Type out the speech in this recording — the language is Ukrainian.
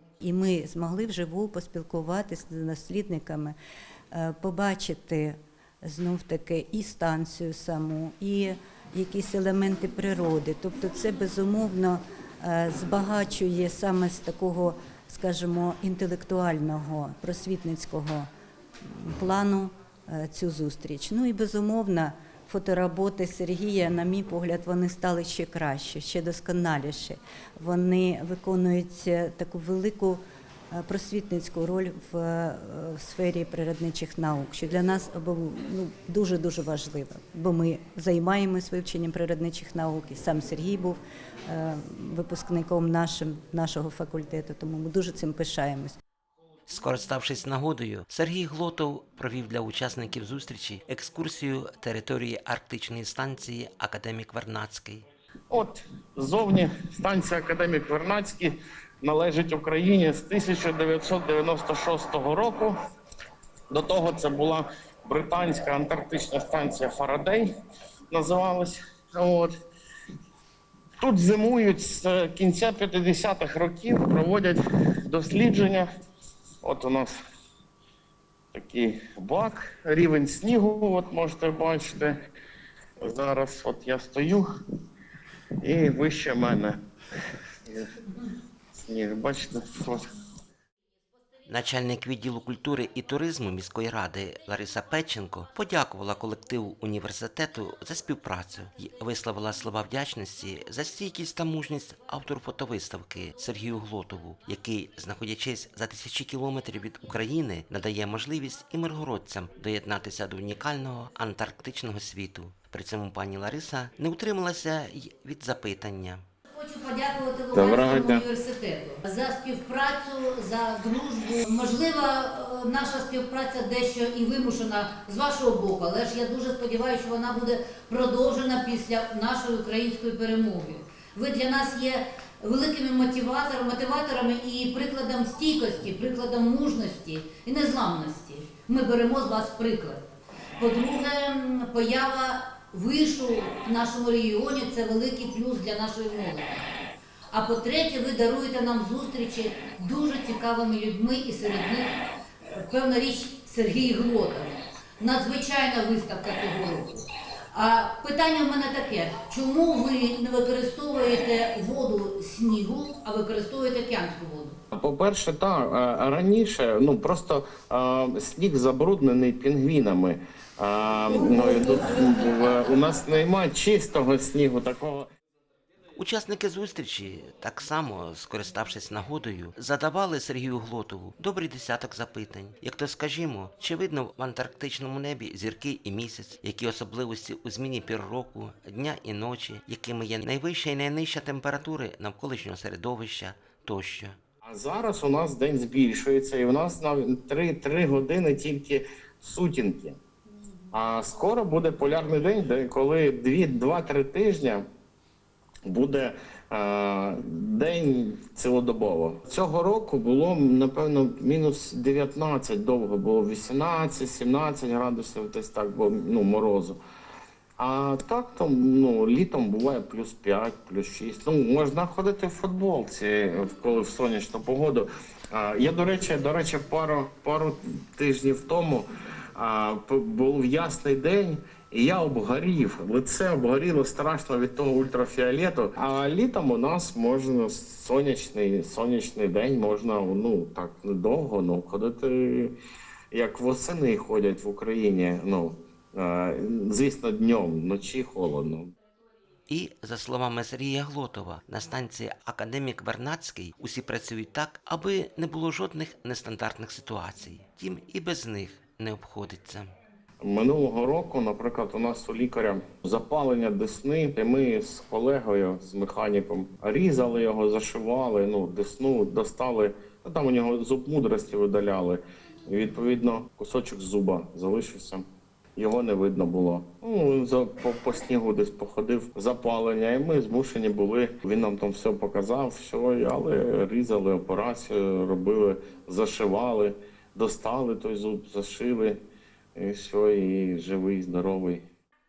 І ми змогли вживу поспілкуватися з дослідниками, е, побачити знов таки і станцію саму, і якісь елементи природи. Тобто, це безумовно е, збагачує саме з такого, скажімо, інтелектуального просвітницького плану е, цю зустріч. Ну і безумовно, фотороботи Сергія, на мій погляд, вони стали ще краще, ще досконаліші. Вони виконують е, таку велику е, просвітницьку роль в, е, в сфері природничих наук, що для нас було ну, дуже дуже важливо, бо ми займаємось вивченням природничих наук. І сам Сергій був е, випускником нашим, нашого факультету, тому ми дуже цим пишаємось. Скориставшись нагодою, Сергій Глотов провів для учасників зустрічі екскурсію території Арктичної станції Академік Вернацький. От ззовні станція Академік Вернацький належить Україні з 1996 року. До того це була британська антарктична станція Фарадей, називалась. От. Тут зимують з кінця 50-х років, проводять дослідження. От у нас такий бак, рівень снігу, от можете бачити. Зараз от я стою і вище мене. Сніг, бачите, от. Начальник відділу культури і туризму міської ради Лариса Печенко подякувала колективу університету за співпрацю і висловила слова вдячності за стійкість та мужність автору фотовиставки Сергію Глотову, який, знаходячись за тисячі кілометрів від України, надає можливість і миргородцям доєднатися до унікального антарктичного світу. При цьому пані Лариса не утрималася й від запитання. Хочу подякувати Луганському університету за співпрацю, за дружбу. Можливо, е, наша співпраця дещо і вимушена з вашого боку, але ж я дуже сподіваюся, що вона буде продовжена після нашої української перемоги. Ви для нас є великими мотиваторами, мотиваторами і прикладом стійкості, прикладом мужності і незламності. Ми беремо з вас приклад. По-друге, поява вишу в нашому регіоні це великий плюс для нашої молоді. А по-третє, ви даруєте нам зустрічі дуже цікавими людьми і серед них, певна річ, Сергій Глотов. Надзвичайна виставка цього року. А питання в мене таке: чому ви не використовуєте воду снігу, а використовуєте океанську воду? По-перше, так, е, раніше ну просто а, сніг забруднений пінгвінами. А, ну, тут, е, у нас немає чистого снігу такого. Учасники зустрічі, так само скориставшись нагодою, задавали Сергію Глотову добрий десяток запитань. Як то скажімо, чи видно в антарктичному небі зірки і місяць, які особливості у зміні пір року, дня і ночі, якими є найвища і найнижча температури навколишнього середовища тощо. А зараз у нас день збільшується, і у нас на 3, 3 години тільки сутінки. А скоро буде полярний день, де коли 2-3 тижні буде е, день цілодобово. Цього року було, напевно, мінус 19 довго, було 18-17 градусів, десь так, бо ну, морозу. А так там ну, літом буває плюс 5, плюс 6. Ну, можна ходити в футболці, коли в сонячну погоду. А, я, до речі, до речі, пару, пару тижнів тому а, був ясний день, і я обгорів. Лице обгоріло страшно від того ультрафіолету. А літом у нас можна сонячний, сонячний день, можна ну так недовго, ну ходити як восени ходять в Україні. Ну, Е, Звісно, днем, вночі холодно. І, за словами Сергія Глотова, на станції Академік Вернадський усі працюють так, аби не було жодних нестандартних ситуацій. Тім і без них не обходиться. Минулого року, наприклад, у нас у лікаря запалення десни, і ми з колегою, з механіком, різали його, зашивали, ну, десну достали, ну, там у нього зуб мудрості видаляли. І, відповідно, кусочок зуба залишився. Його не видно було. Ну, за, по, по снігу десь походив запалення, і ми змушені були. Він нам там все показав, все, але різали операцію, робили, зашивали, достали той зуб, зашили. І все, і живий, здоровий.